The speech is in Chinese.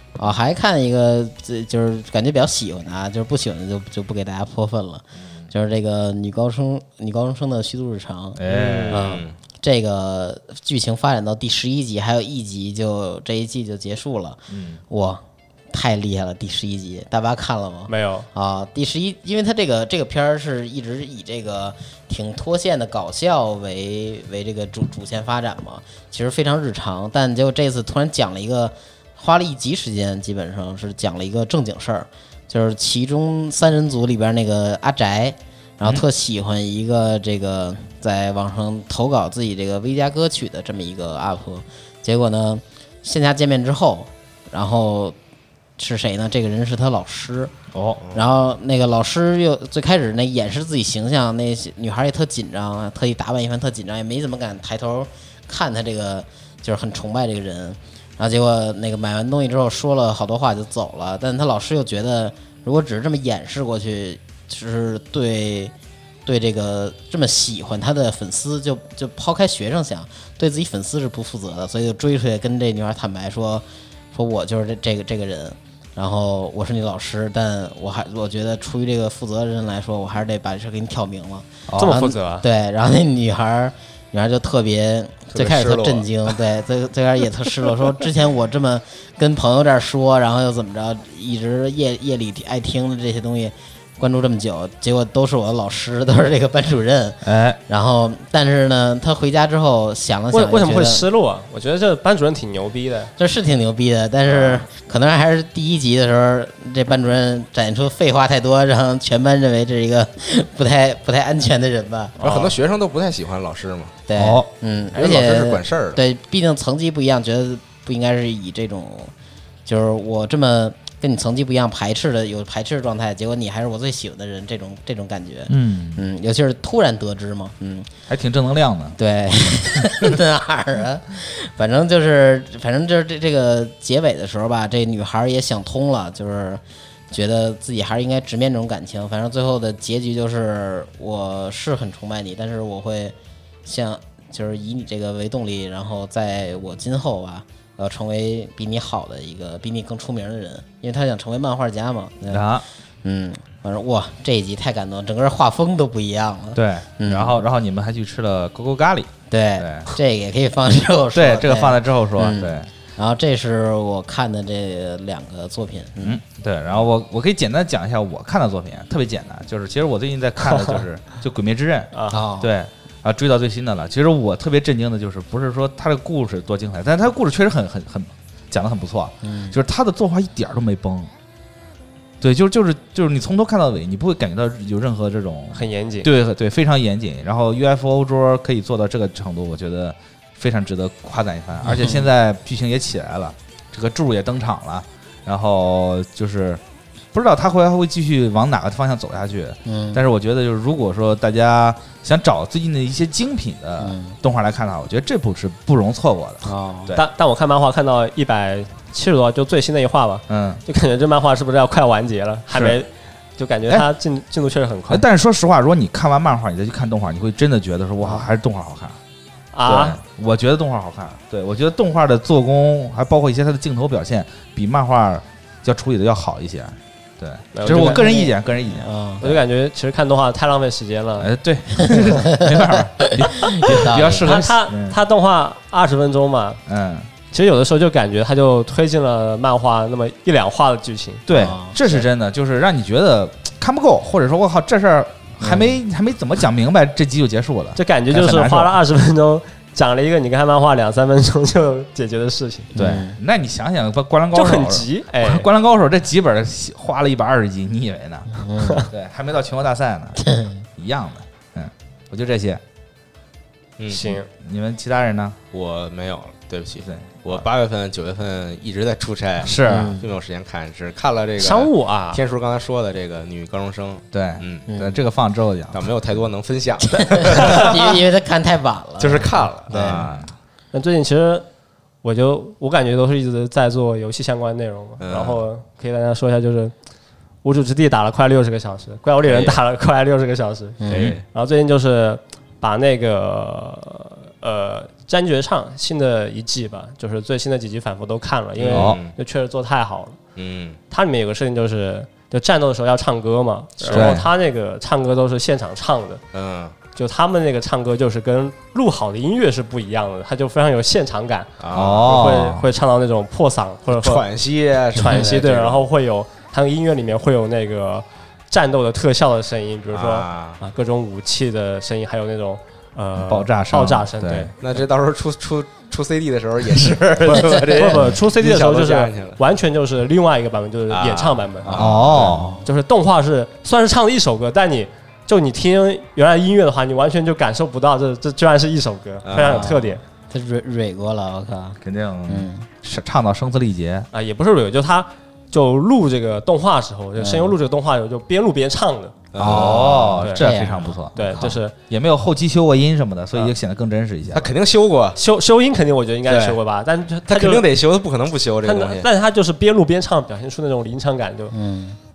啊、还看一个，这就是感觉比较喜欢的啊，就是不喜欢的就就不给大家泼粪了。就是这个女高中女高中生的虚度日常，哎，嗯，这个剧情发展到第十一集，还有一集就这一季就结束了。嗯，哇，太厉害了！第十一集，大巴看了吗？没有，啊，第十一，因为它这个这个片儿是一直以这个挺脱线的搞笑为为这个主主线发展嘛，其实非常日常，但就这次突然讲了一个，花了一集时间，基本上是讲了一个正经事儿，就是其中三人组里边那个阿宅，然后特喜欢一个这个在网上投稿自己这个 V 加歌曲的这么一个 UP，结果呢，线下见面之后，然后是谁呢？这个人是他老师。哦，然后那个老师又最开始那掩饰自己形象，那些女孩也特紧张，特意打扮一番特紧张，也没怎么敢抬头看他这个，就是很崇拜这个人。然后结果那个买完东西之后说了好多话就走了，但他老师又觉得如果只是这么掩饰过去，就是对对这个这么喜欢他的粉丝就就抛开学生想，对自己粉丝是不负责的，所以就追出去跟这女孩坦白说说我就是这这个这个人。然后我是你老师，但我还我觉得出于这个负责任来说，我还是得把这事给你挑明了。哦这么然后负责啊对，然后那女孩儿，女孩儿就特别特别最开始失特落震惊，对，最最开始也特失落，说之前我这么跟朋友这儿说，然后又怎么着，一直夜夜里爱听的这些东西，关注这么久，结果都是我的老师，都是这个班主任。哎，然后，但是呢，他回家之后想了想，为为什么觉会得失落？啊我觉得这班主任挺牛逼的，这是挺牛逼的，但是可能还是第一集的时候，这班主任展现出废话太多，让全班认为这是一个不太不太安全的人吧。然后很多学生都不太喜欢老师嘛，对，哦嗯，哦因而为老且师是管事儿的。对，毕竟层级不一样，觉得不应该是以这种，就是我这么跟你层级不一样排斥的有排斥的状态，结果你还是我最喜欢的人，这种这种感觉，嗯，嗯，尤其是突然得知嘛，嗯，还挺正能量的。对， 哪儿啊？反正就是，反正就是这这个结尾的时候吧，这女孩儿也想通了，就是觉得自己还是应该直面这种感情。反正最后的结局就是，我是很崇拜你，但是我会像就是以你这个为动力，然后在我今后吧。我要成为比你好的一个，比你更出名的人，因为他想成为漫画家嘛。对啊，嗯，反正哇，这一集太感动了，整个画风都不一样了。对，嗯然后然后你们还去吃了勾勾咖喱，对，对这个也可以放之后说。 对，这个放在之后说，嗯对，然后这是我看的这两个作品，嗯嗯，对，然后我我可以简单讲一下我看的作品，特别简单，就是其实我最近在 看的就是就《鬼灭之刃》，哦，对啊，追到最新的了。其实我特别震惊的就是，不是说他的故事多精彩，但是他的故事确实很很很讲的很不错，嗯，就是他的作画一点儿都没崩。对，就是就是就是你从头看到尾，你不会感觉到有任何这种很严谨。对对非常严谨。然后 UFO 桌可以做到这个程度，我觉得非常值得夸赞一番。而且现在剧情也起来了，这个柱也登场了，然后就是不知道他会还会继续往哪个方向走下去。嗯，但是我觉得，就是如果说大家想找最近的一些精品的嗯动画来看的话，我觉得这部是不容错过的。哦，对但但我看漫画看到一百七十多，就最新的一话吧，嗯，就感觉这漫画是不是要快完结了？还没，就感觉哎它进进度确实很快哎但是说实话，如果你看完漫画，你再去看动画，你会真的觉得说哇，还是动画好看。啊！对，我觉得动画好看。对，我觉得动画的做工，还包括一些它的镜头表现，比漫画要处理的要好一些。对，没这有是就我感个人意见，个人意见。啊，我就感觉其实看动画太浪费时间了。哎，对， 没 办法，有道比理较适合它它嗯它动画二十分钟嘛，嗯，其实有的时候就感觉它就推进了漫画那么一两话的剧情。对啊，这是真的，就是让你觉得看不够，或者说我靠，这事儿还没还没怎么讲明白，这集就结束了。这感觉就是花了二十分钟讲了一个你看漫画两三分钟就解决的事情，对嗯，那你想想，《灌篮就高手很》 急。哎， 《灌篮高手》这几本花了一百二十集，你以为呢？嗯 对，还没到全国大赛呢，一样的。嗯，我就这些，嗯，行，你们其他人呢？我没有了，对不起，对，我八月份、九月份一直在出差，啊是嗯并没有时间看，只看了这个商务啊，天叔刚才说的这个女高中生，对，嗯，嗯对，这个放之后讲。但没有太多能分享的， 因为因为他看太晚了， 就是看了，对，那最近其实我就我感觉都是一直在做游戏相关内容嘛，嗯然后可以跟大家说一下，就是《无主之地》打了快六十个小时，《怪物猎人哎》打了快六十个小时，嗯然后最近就是把那个呃《占绝唱》新的一季吧，就是最新的几集反复都看了，因为哦就确实做太好了。嗯，它里面有个设定就是，就战斗的时候要唱歌嘛，然后他那个唱歌都是现场唱的，嗯嗯就他们那个唱歌就是跟录好的音乐是不一样的，它就非常有现场感，啊，哦，会会唱到那种破嗓或者说喘息啊什么的喘息对，这种然后会有它的音乐里面会有那个战斗的特效的声音，比如说啊啊各种武器的声音，还有那种呃爆炸声爆炸声对对。那这到时候出出出 CD 的时候也是， 不不，出 CD 的时候就音效都加进去是了完全就是另外一个版本，就是演唱版本。哦，啊就是动画是算是唱了一首歌，但你就你听原来音乐的话，你完全就感受不到这这居然是一首歌，啊非常有特点他蕊蕊过了，我靠，肯定嗯是唱到声嘶力竭。啊，也不是旅游，就他就录这个动画的时候，就嗯声优录这个动画的时候，就边录边唱的，哦对，这这样非常不错。对，就是也没有后期修过音什么的，所以就显得更真实一些嗯他。肯定修过，修修音肯定我觉得应该是修过吧，但是他就肯定得修，他不可能不修这他个东西。但是他就是边录边唱，表现出那种临场感，就嗯